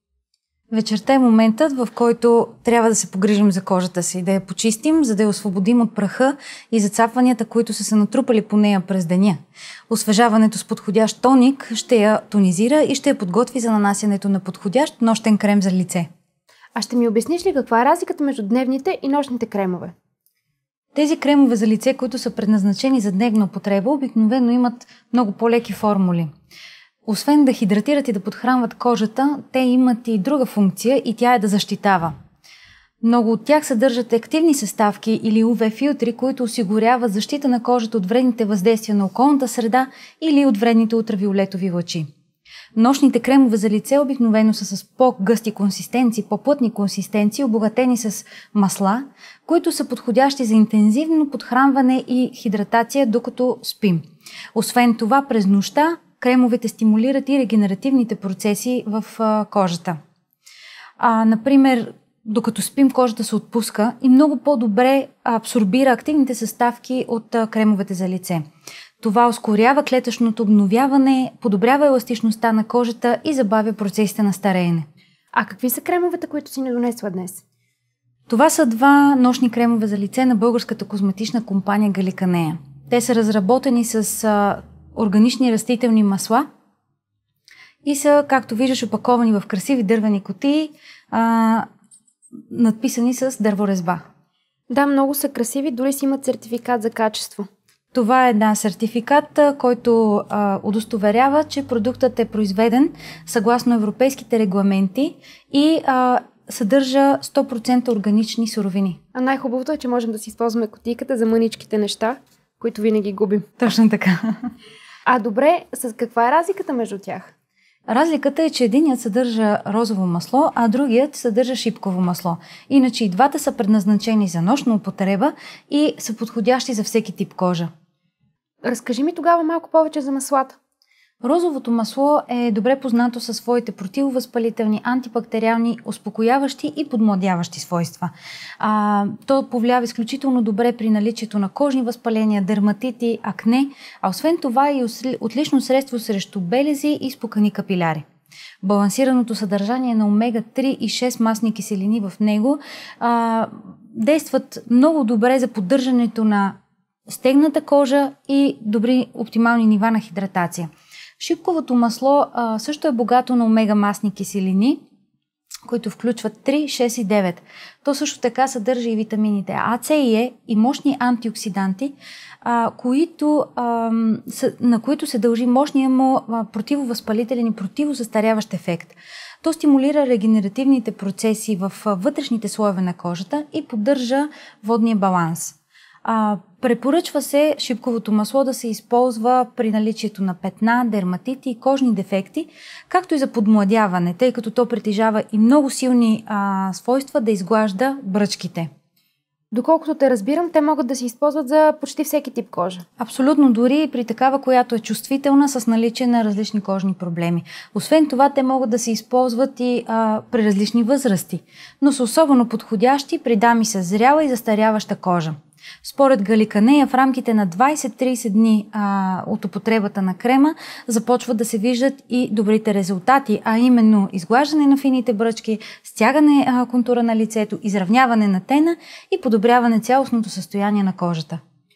Вечерта е моментът, в който трябва да се погрижим за кожата си, да я почистим, за да я освободим от праха и зацапванията, които са се натрупали по нея през деня. Освежаването с подходящ тоник ще я тонизира и ще я подготви за нанасянето на подходящ нощен крем за лице. А ще ми обясниш ли каква е разликата между дневните и нощните кремове? Тези кремове за лице, които са предназначени за дневна употреба, обикновено имат много по-леки формули. Освен да хидратират и да подхранват кожата, те имат и друга функция и тя е да защитава. Много от тях съдържат активни съставки или UV филтри, които осигуряват защита на кожата от вредните въздействия на околната среда или от вредните ултравиолетови лъчи. Нощните кремове за лице обикновено са с по-гъсти консистенции, по-плътни консистенции, обогатени с масла, които са подходящи за интензивно подхранване и хидратация, докато спим. Освен това, през нощта кремовете стимулират и регенеративните процеси в кожата. А, например, докато спим, кожата се отпуска и много по-добре абсорбира активните съставки от кремовете за лице. Това ускорява клетъчното обновяване, подобрява еластичността на кожата и забавя процесите на стареене. А какви са кремовете, които си не донесла днес? Това са два нощни кремове за лице на българската козметична компания Галиканея. Те са разработени с а, органични растителни масла и са, както виждаш, опаковани в красиви дървени котии, а, надписани с дърворезба. Да, много са красиви, дори си имат сертификат за качество. Това е една сертификат, който а, удостоверява, че продуктът е произведен съгласно европейските регламенти и а, съдържа 100% органични суровини. А най-хубавото е, че можем да си използваме котийката за мъничките неща, които винаги губим. Точно така. А добре, с каква е разликата между тях? Разликата е, че единият съдържа розово масло, а другият съдържа шипково масло. Иначе и двата са предназначени за нощна употреба и са подходящи за всеки тип кожа. Разкажи ми тогава малко повече за маслата. Розовото масло е добре познато със своите противовъзпалителни, антибактериални, успокояващи и подмладяващи свойства. А, то повлиява изключително добре при наличието на кожни възпаления, дерматити, акне, а освен това е и отлично средство срещу белези и спукани капиляри. Балансираното съдържание на омега-3 и 6 масни киселини в него а, действат много добре за поддържането на стегната кожа и добри оптимални нива на хидратация. Шипковото масло а, също е богато на омега масни киселини, които включват 3, 6 и 9. То също така съдържа и витамините А, С и Е и мощни антиоксиданти, а, които, а, са, на които се дължи мощния му противовъзпалителен и противозастаряващ ефект. То стимулира регенеративните процеси в вътрешните слоеве на кожата и поддържа водния баланс. А, препоръчва се шипковото масло да се използва при наличието на петна, дерматити и кожни дефекти, както и за подмладяване, тъй като то притежава и много силни а, свойства да изглажда бръчките. Доколкото те разбирам, те могат да се използват за почти всеки тип кожа. Абсолютно, дори и при такава, която е чувствителна с наличие на различни кожни проблеми. Освен това, те могат да се използват и а, при различни възрасти, но са особено подходящи при дами с зряла и застаряваща кожа. Според Галиканея в рамките на 20-30 дни а, от употребата на крема започват да се виждат и добрите резултати, а именно изглаждане на фините бръчки, стягане а, контура на лицето, изравняване на тена и подобряване цялостното състояние на кожата.